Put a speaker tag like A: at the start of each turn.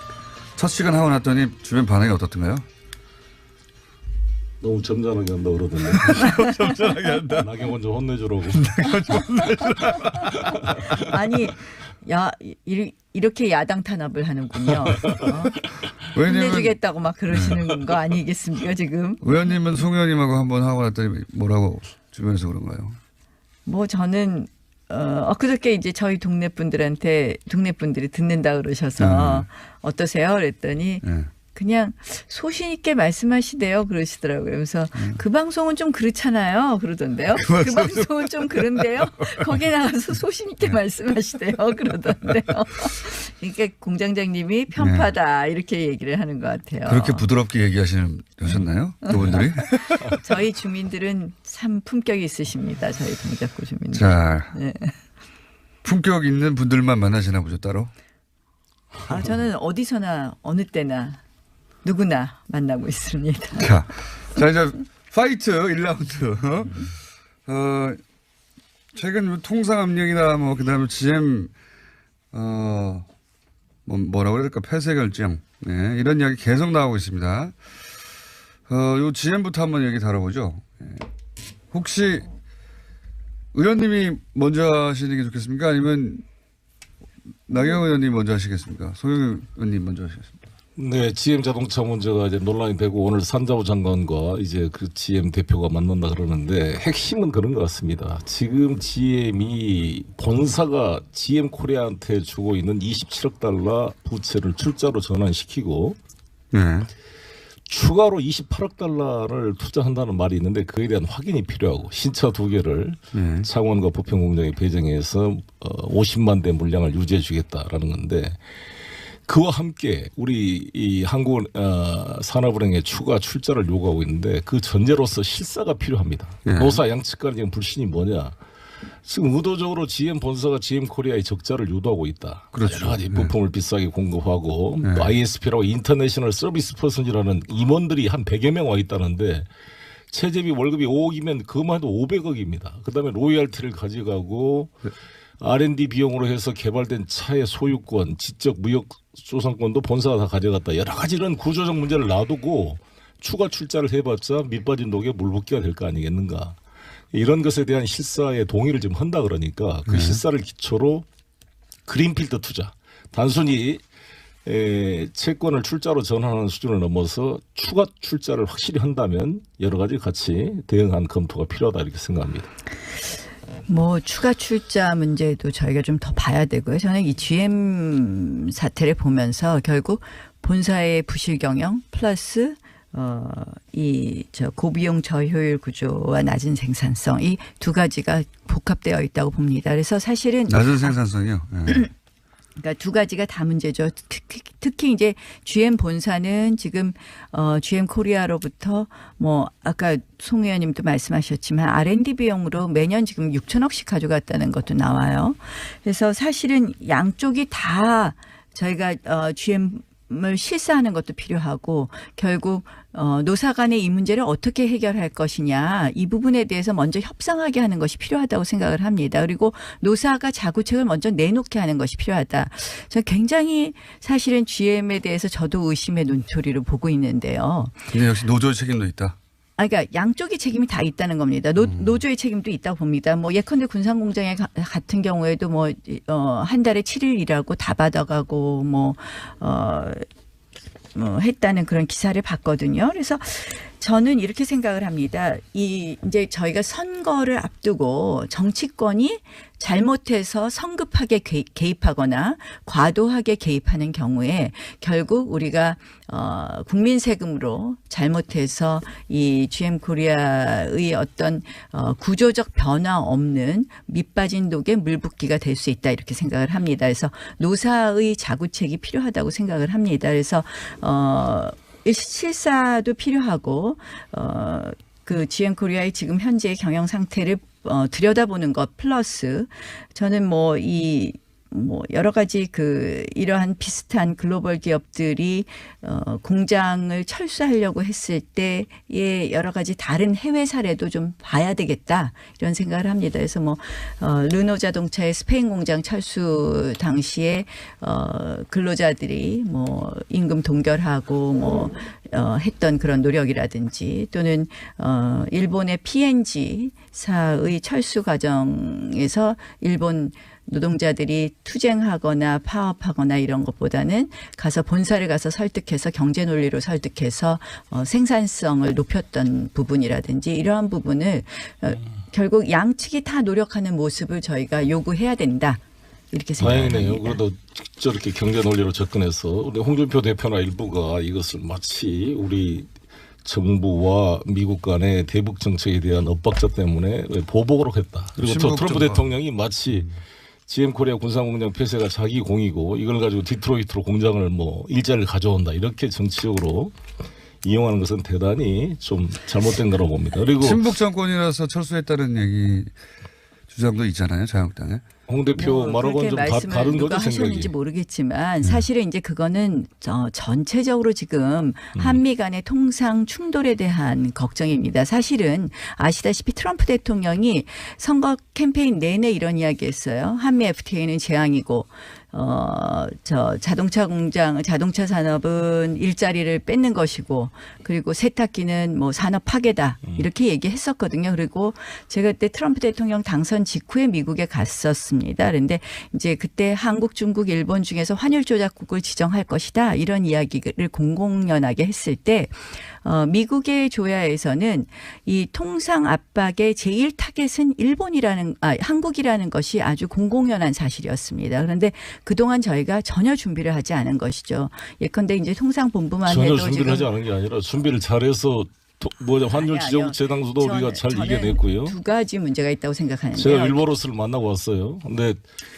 A: 첫 시간 하고 났더니 주변 반응이 어떻던가요?
B: 너무 점잖하게 한다 그러던데. 점잖하게 한다. 나경원 좀 혼내주라고.
C: 아니 야 이, 이렇게 야당 탄압을 하는군요. 어?
A: 왜냐면
C: 혼내주겠다고 막 그러시는 거 아니겠습니까 지금?
A: 의원님은 송 의원님하고 한번 하고 났더니 뭐라고 주변에서 그런가요?
C: 뭐 저는 어, 엊그저께 이제 저희 동네 분들한테 동네 분들이 듣는다 그러셔서 어떠세요? 그랬더니
A: 예.
C: 그냥 소신 있게 말씀하시대요 그러시더라고요. 그래서 그 방송은 좀 그렇잖아요 그러던데요. 그, 방송은 좀 그런데요. 거기에 나가서 소신 있게 말씀하시대요 그러던데요. 그러니까 공장장님이 편파다 이렇게 얘기를 하는 것 같아요.
A: 그렇게 부드럽게 얘기하시는 하셨나요? 그분들이?
C: 저희 주민들은 참 품격이 있으십니다. 저희 동작구 주민들.
A: 자,
C: 네.
A: 품격 있는 분들만 만나시나 보죠 따로.
C: 아, 저는 어디서나 어느 때나 누구나 만나고 있습니다.
A: 자, 자 이제 파이트 1라운드. 어, 최근 뭐 통상 압력이나 뭐 그다음에 GM 어, 뭐 뭐라고 그래야 될까 폐쇄 결정 네, 이런 이야기 계속 나오고 있습니다. 어, 요 GM부터 한번 얘기 다뤄보죠. 예. 혹시 의원님이 먼저 하시는 게 좋겠습니까? 아니면 나경 의원님 먼저 하시겠습니까? 송영 의원님 먼저 하시겠습니까?
B: 네, GM 자동차 문제가 이제 논란이 되고 오늘 산자부 장관과 이제 그 GM 대표가 만난다 그러는데 핵심은 그런 것 같습니다. 지금 GM이 본사가 GM 코리아한테 주고 있는 27억 달러 부채를 출자로 전환시키고
A: 네.
B: 추가로 28억 달러를 투자한다는 말이 있는데 그에 대한 확인이 필요하고 신차 두 개를
A: 네.
B: 창원과 부평 공장에 배정해서 어, 50만 대 물량을 유지해 주겠다라는 건데 그와 함께 우리 이 한국 어, 산업은행의 추가 출자를 요구하고 있는데 그 전제로서 실사가 필요합니다.
A: 네.
B: 노사 양측 간의 지금 불신이 뭐냐? 지금 의도적으로 GM 본사가 GM 코리아의 적자를 유도하고 있다.
A: 그렇죠.
B: 여러 가지
A: 네.
B: 부품을 비싸게 공급하고
A: 네.
B: 또 ISP라고 인터내셔널 서비스 퍼슨이라는 임원들이 한 100여 명 와 있다는데 최저비 월급이 5억이면 그것만 해도 500억입니다. 그다음에 로열티를 가져가고 R&D 비용으로 해서 개발된 차의 소유권, 지적 무역 소상권도 본사가 다 가져갔다. 여러 가지 이런 구조적 문제를 놔두고 추가 출자를 해봤자 밑빠진 독에 물 붓기가 될 거 아니겠는가. 이런 것에 대한 실사의 동의를 지금 한다 그러니까 그 실사를 기초로 그린필드 투자. 단순히 에, 채권을 출자로 전환하는 수준을 넘어서 추가 출자를 확실히 한다면 여러 가지 같이 대응한 검토가 필요하다 이렇게 생각합니다.
C: 뭐 추가 출자 문제도 저희가 좀 더 봐야 되고요. 저는 이 GM 사태를 보면서 결국 본사의 부실 경영 플러스 어 이 저 고비용 저효율 구조와 낮은 생산성 이 두 가지가 복합되어 있다고 봅니다. 그래서 사실은
A: 낮은 생산성이요. 예.
C: 그러니까 두 가지가 다 문제죠. 특히, 특히 이제 GM 본사는 지금 어 GM 코리아로부터 뭐 아까 송 의원님도 말씀하셨지만 R&D 비용으로 매년 지금 6천억씩 가져갔다는 것도 나와요. 그래서 사실은 양쪽이 다 저희가 어 GM 을 실사하는 것도 필요하고 결국 어 노사 간의 이 문제를 어떻게 해결할 것이냐 이 부분에 대해서 먼저 협상하게 하는 것이 필요하다고 생각을 합니다. 그리고 노사가 자구책을 먼저 내놓게 하는 것이 필요하다. 저 굉장히 사실은 GM에 대해서 저도 의심의 눈초리로 보고 있는데요.
A: 근데 역시 노조 책임도 있다.
C: 아, 그러니까 양쪽의 책임이 다 있다는 겁니다. 노, 노조의 책임도 있다고 봅니다. 뭐 예컨대 군산공장에 가- 같은 경우에도 뭐, 어, 한 달에 7일 일하고 다 받아가고 뭐, 어, 뭐 했다는 그런 기사를 봤거든요. 그래서 저는 이렇게 생각을 합니다. 이 이제 저희가 선거를 앞두고 정치권이 잘못해서 성급하게 개- 개입하거나 과도하게 개입하는 경우에 결국 우리가 어 국민 세금으로 잘못해서 이 GM 코리아의 어떤 어 구조적 변화 없는 밑빠진 독에 물붓기가 될 수 있다 이렇게 생각을 합니다. 그래서 노사의 자구책이 필요하다고 생각을 합니다. 그래서 어 실사도 필요하고 어그 GM 코리아의 지금 현재의 경영 상태를 어 들여다보는 것 플러스 저는 뭐이 뭐 여러 가지 그 이러한 비슷한 글로벌 기업들이 어 공장을 철수하려고 했을 때의 여러 가지 다른 해외 사례도 좀 봐야 되겠다 이런 생각을 합니다. 그래서 뭐 어, 르노 자동차의 스페인 공장 철수 당시에 어 근로자들이 뭐 임금 동결하고 뭐 어, 했던 그런 노력이라든지 또는 어, 일본의 PNG사의 철수 과정에서 일본 노동자들이 투쟁하거나 파업하거나 이런 것보다는 가서 본사를 가서 설득해서 경제 논리로 설득해서 어, 생산성을 높였던 부분이라든지 이러한 부분을 어, 결국 양측이 다 노력하는 모습을 저희가 요구해야 된다. 이렇게
B: 다행이네요.
C: 생각합니다.
B: 그래도 저렇게 경제 논리로 접근해서 우리 홍준표 대표나 일부가 이것을 마치 우리 정부와 미국 간의 대북 정책에 대한 엇박자 때문에 보복으로 했다. 그리고 트럼프. 대통령이 마치 GM 코리아 군사공장 폐쇄가 자기 공이고 이걸 가지고 디트로이트로 공장을 뭐 일자리를 가져온다 이렇게 정치적으로 이용하는 것은 대단히 좀 잘못된 거라고 봅니다. 그리고
A: 친북 정권이라서 철수했다는 얘기 주장도 있잖아요. 자유한국당에.
B: 홍 대표
C: 뭐
B: 말하고는 좀 다,
C: 말씀을
B: 다른 거죠.
C: 하셨는지 모르겠지만 사실은 이제 그거는 저 전체적으로 지금
B: 음.
C: 한미 간의 통상 충돌에 대한 걱정입니다. 사실은 아시다시피 트럼프 대통령이 선거 캠페인 내내 이런 이야기했어요. 한미 FTA는 재앙이고 어, 저 자동차 공장, 자동차 산업은 일자리를 뺏는 것이고, 그리고 세탁기는 뭐 산업 파괴다. 이렇게 얘기했었거든요. 그리고 제가 그때 트럼프 대통령 당선 직후에 미국에 갔었습니다. 그런데 이제 그때 한국, 중국, 일본 중에서 환율 조작국을 지정할 것이다. 이런 이야기를 공공연하게 했을 때, 어, 미국의 조야에서는 이 통상 압박의 제일 타겟은 일본이라는 아 한국이라는 것이 아주 공공연한 사실이었습니다. 그런데 그동안 저희가 전혀 준비를 하지 않은 것이죠. 예컨대 이제 통상 본부만
B: 전혀
C: 해도
B: 준비를 하지 않은 게 아니라 준비를 잘해서 도- 뭐냐 환율 지정. 재당수도 우리가 잘 이겨냈고요.
C: 두 가지 문제가 있다고 생각하는데요.
B: 제가 일보로스를 만나고 왔어요. 근데